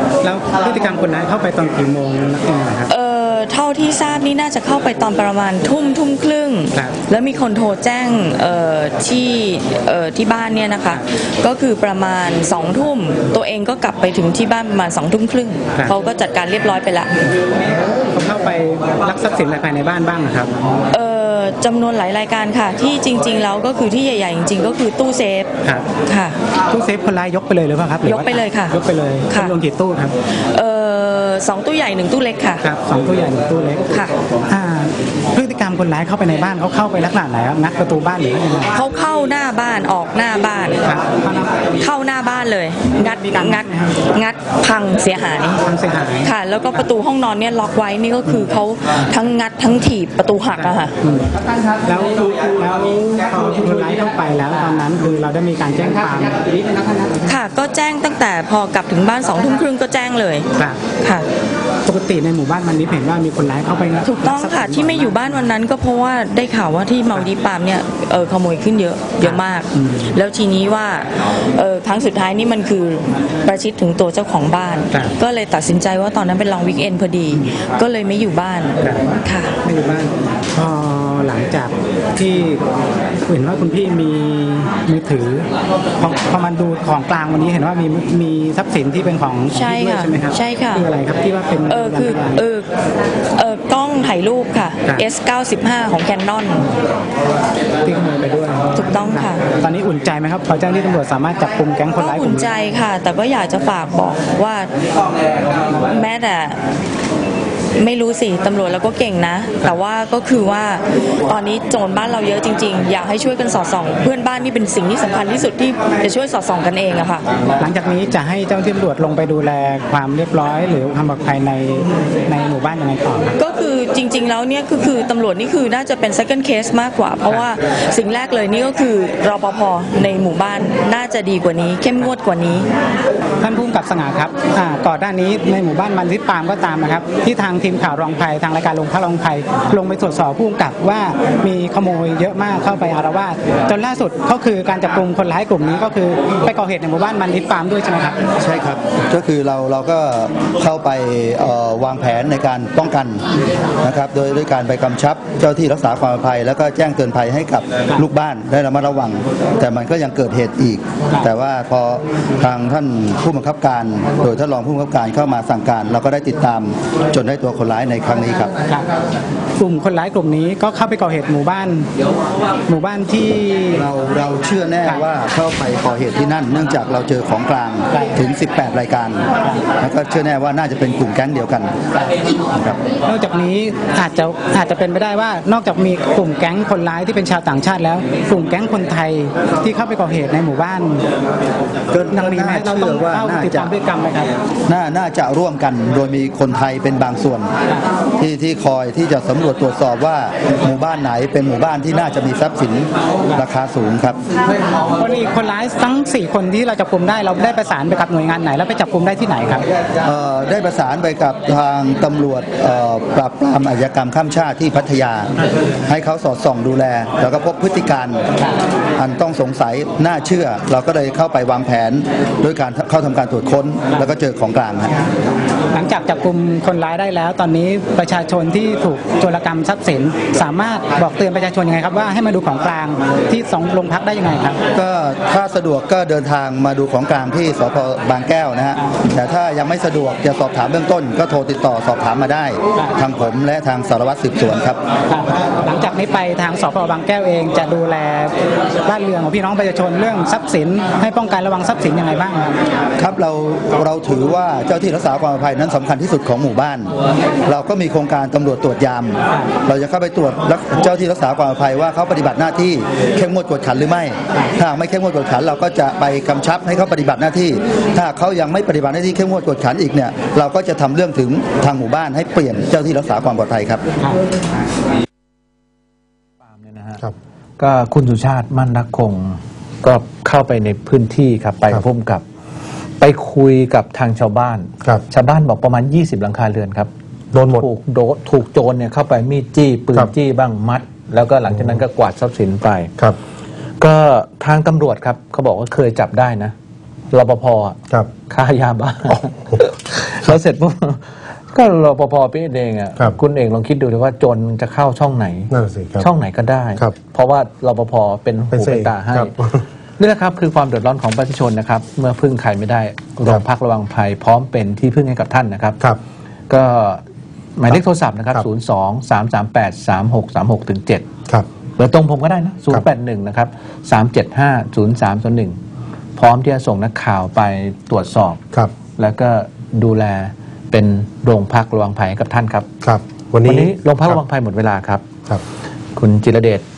แล้วพฤติกรรมคนร้ายเข้าไปตอนกี่โมงนักเรียนนะครับ เออเท่าที่ทราบนี่น่าจะเข้าไปตอนประมาณทุ่มทุ่มครึ่ง ครับ แล้วมีคนโทรแจ้งเอ่อที่เอ่อที่บ้านเนี่ยนะคะ ก็คือประมาณ2องทุ่ม ตัวเองก็กลับไปถึงที่บ้านประมาณ2องทุ่มครึ่งเขาก็จัดการเรียบร้อยไปละ เขาเข้าไปลักทรัพย์สินอะไรภายในบ้านบ้างนะครับ เออ จำนวนหลายรายการค่ะ ที่จริง ๆ แล้วก็คือที่ใหญ่ ๆ จริง ๆ ก็คือตู้เซฟครับค่ะ ตู้เซฟคนร้ายยกไปเลยหรือเปล่าครับหรือยกไปเลยค่ะยกไปเลยค่ะ จำนวนกี่ตู้ครับเออสองตู้ใหญ่หนึ่งตู้เล็กค่ะ ครับสองตู้ใหญ่หนึ่งตู้เล็กค่ะ อ่าพฤติกรรมคนร้ายเข้าไปในบ้านเขาเข้าไปลักษณะไหนครับงัดประตูบ้านหรือว่ายังไงเขาเข้าหน้าบ้านออกหน้าบ้านครับเข้าหน้าเข้าหน้าบ้านเลย งัดมีการงังัดดไหมครับงัดพังเสียหายทางเสียหายค่ะ แล้วก็ประตูห้องนอนเนี่ยล็อกไว้นี่ก็คือเขาทั้งงัดทั้งถีบประตูหักอะค่ะ อืมแล้วแล้วพอคนร้ายเข้าไปแล้วตอนนั้นคือเราได้มีการแจ้งความค่ะก็แจ้งตั้งแต่พอกลับถึงบ้านสองทุ่มครึ่งก็แจ้งเลยครับค่ะ ปกติในหมู่บ้านมันนี้เห็นว่ามีคนร้ายเข้าไปถูกต้องค่ะที่ไม่อยู่บ้านวันนั้นก็เพราะว่าได้ข่าวว่าที่เมาดีปามเนี่ยเออขโมยขึ้นเยอะเยอะมาก แล้วทีนี้ว่าเออครั้งสุดท้ายนี่มันคือประชิดถึงตัวเจ้าของบ้าน ก็เลยตัดสินใจว่าตอนนั้นเป็นลองวิกเอนพอดี ก็เลยไม่อยู่บ้านค่ะไม่อยู่บ้านพอ หลังจากที่เห็นว่าคุณพี่มีมือถือพอพอมันดูของกลางวันนี้เห็นว่ามีมีทรัพย์สินที่เป็นของของใช่พี่ด้วยค่ะใช่ไหมครับใช่ค่ะคืออะไรครับที่ว่าเป็นเออคือเออเออกล้องถ่ายรูปค่ะครับ S 95ของ Canon ที่ขโมยไปด้วยถูกต้องค่ะ ตอนนี้อุ่นใจไหมครับพอเจ้าหน้าที่ตำรวจสามารถจับกลุ่มแก๊งคนก็ร้ายกอุ่ลุ่นมใจค่ะ แต่ก็อยากจะฝากบอกว่าแม้แต่ ไม่รู้สิตำรวจเราก็เก่งนะ แต่ว่าก็คือว่าตอนนี้โจรบ้านเราเยอะจริง ๆ อยากให้ช่วยกันสอดส่อง เพื่อนบ้านนี่เป็นสิ่งที่สำคัญที่สุดที่จะช่วยสอดส่องกันเองอะค่ะ หลังจากนี้จะให้เจ้าหน้าที่ตำรวจลงไปดูแลความเรียบร้อย หรือความปลอดภัยในในหมู่บ้านยังไงต่อครับ ก็คือจริง ๆ แล้วเนี่ยก็คือตำรวจนี่คือน่าจะเป็น second case มากกว่า เพราะว่าสิ่งแรกเลยนี่ก็คือรปภในหมู่บ้านน่าจะดีกว่านี้ เข้มงวดกว่านี้ ท่านผู้กำกับสง่าครับอ่าก่อนหน้านี้ในหมู่บ้านมันทิดปาล์มก็ตามนะครับ ที่ทางทีมข่าวรองภัยทางรายการลงพักรองภัย ลงไปตรวจสอบผู้กับว่ามีขโมยเยอะมากเข้าไปอารวาสจนล่าสุดก็คือการจับกลุ่มคนร้ายกลุ่มนี้ก็คือไปก่อเหตุในหมู่บ้านมันทิดปาล์มด้วยใช่ไหมครับใช่ครับก็คือเราเราก็เข้าไปวางแผนในการป้องกันนะครับโดยด้วยการไปกำชับเจ้าที่รักษาความปลอดภัย แล้วก็แจ้งเตือนภัยให้กับลูกบ้านได้ระมัดระวัง แต่มันก็ยังเกิดเหตุอีก แต่ว่าพอทางท่านผู้บังคับการ โดยท่านรองผู้บังคับการเข้ามาสั่งการ เราก็ได้ติดตามจนได้ตัวคนร้ายในครั้งนี้ครับ ครับกลุ่มคนร้ายกลุ่มนี้ก็เข้าไปก่อเหตุหมู่บ้าน หมู่บ้านที่ เราเราเชื่อแน่ว่าเข้าไปก่อเหตุที่นั่น เนื่องจากเราเจอของกลางถึง 18 รายการ แล้วก็เชื่อแน่ว่าน่าจะเป็นกลุ่มแก๊งเดียวกันนะครับ นอกจากนี้อาจจะอาจจะเป็นไปได้ว่านอกจากมีกลุ่มแก๊งคนร้ายที่เป็นชาวต่างชาติแล้ว กลุ่มแก๊งคนไทยที่เข้าไปก่อเหตุในหมู่บ้านก็ยังมีไหมน่าเราต้เชื่อองว่าเข้าน่าติดจะ ตามพฤติกรรมไหมครับ น่าน่าจะร่วมกันโดยมีคนไทยเป็นบางส่วนที่ที่คอยที่จะสำรวจตรวจสอบว่าหมู่บ้านไหนเป็นหมู่บ้านที่น่าจะมีทรัพย์สินราคาสูงครับคนอีกคนร้ายทั้ง 4 คนที่เราจับกลุ่มได้เราได้ประสานไปกับหน่วยงานไหน แล้วไปจับกลุ่มได้ที่ไหนครับเอ่อได้ประสานไปกับทางตำรวจเอ่อปราบปรามอาชญากรรมข้ามชาติที่พัทยา ให้เขาสอดส่องดูแล แล้วก็พบพฤติการอันต้องสงสัยน่าเชื่อ เราก็เลยเข้าไปวางแผนด้วยการเข้าทำการตรวจค้น แล้วก็เจอของกลางครับหลังจากจับกลุ่มคนร้ายได้แล้วตอนนี้ประชาชนที่ถูกโจรกรรมทรัพย์สิน สามารถบอกเตือนประชาชนยังไงครับว่าให้มาดูของกลางที่สองโรงพักได้ยังไงครับ ก็ถ้าสะดวกก็เดินทางมาดูของกลางที่สพบางแก้วนะฮะแต่ถ้ายังไม่สะดวกจะสอบถามเบื้องต้น ก็โทรติดต่อสอบถามมาได้ ทางผมและทางสารวัตรสืบสวนครับครับหลังจากนี้ไปทางสพบางแก้วเองจะดูแลบ้านเรือนของพี่น้องประชาชนเรื่องทรัพย์สิน ให้ป้องกันระวังทรัพย์สินยังไงบ้างครับ ครับเราเราถือว่าเจ้าที่รักษาความปลอดภัยนั้นสำคัญที่สุดของหมู่บ้านเราก็มีโครงการตำรวจตรวจยาม เราจะเข้าไปตรวจรักเจ้าที่รักษาความปลอดภัยว่าเขาปฏิบัติหน้าที่เข้มงวดกวดขันหรือไม่ ถ้าหากไม่เข้มงวดกวดขันเราก็จะไปกำชับให้เขาปฏิบัติหน้าที่ ถ้าเขายังไม่ปฏิบัติหน้าที่เข้มงวดกวดขันอีกเนี่ยเราก็จะทำเรื่องถึงทางหมู่บ้านให้เปลี่ยนเจ้าที่รักษาความปลอดภัยครับเนี่ยนะฮะครับก็คุณสุชาติมั่นรักคงก็เข้าไปในพื้นที่ครับไปครับพุ่มกับ ไปคุยกับทางชาวบ้านครับชาวบ้านบอกประมาณ 20 หลังคาเรือนครับ โดนหมด ถูกโดถูกโจรเนี่ยเข้าไปมีดจี้ปืคนรับ จี้บ้างมัด แล้วก็หลังจากนั้นก็กวาดทรัพย์สินไป ครับ ก็ทางตำรวจครับเขาบอกว่าเคยจับได้นะรปภอะครับ ค้ายาบ้าแล้วเสร็จปุ๊บก็รปภพี่เองอะครับ คุณเองลองคิดดูเลยว่าโจรจะเข้าช่องไหน นั่นนะสิครับ ช่องไหนก็ได้ ครับเพราะว่ารปภเป็นเป็นหูเสเป็นกตาให้ ครับนี่แหละครับคือความเดือดร้อนของประชาชนนะครับ เมื่อพึ่งใครไม่ได้โรงพักระวังภัยพร้อมเป็นที่พึ่งให้กับท่านนะครับ ครับ ก็ หมายเลขโทรศัพท์นะครับครับ 0 2 3 3 8 3 6 3 6ถึง7ครับเบอร์ตรงผมก็ได้นะ 081 นะครับ 375 0321พร้อมที่จะส่งนักข่าวไปตรวจสอบครับ แล้วก็ดูแลเป็นโรงพักระวังภัยให้กับท่านครับ ครับ วันวันนี้นี้โรงพักคระบวังภัยหมดเวลาครับ ครับ คุณจิรเดช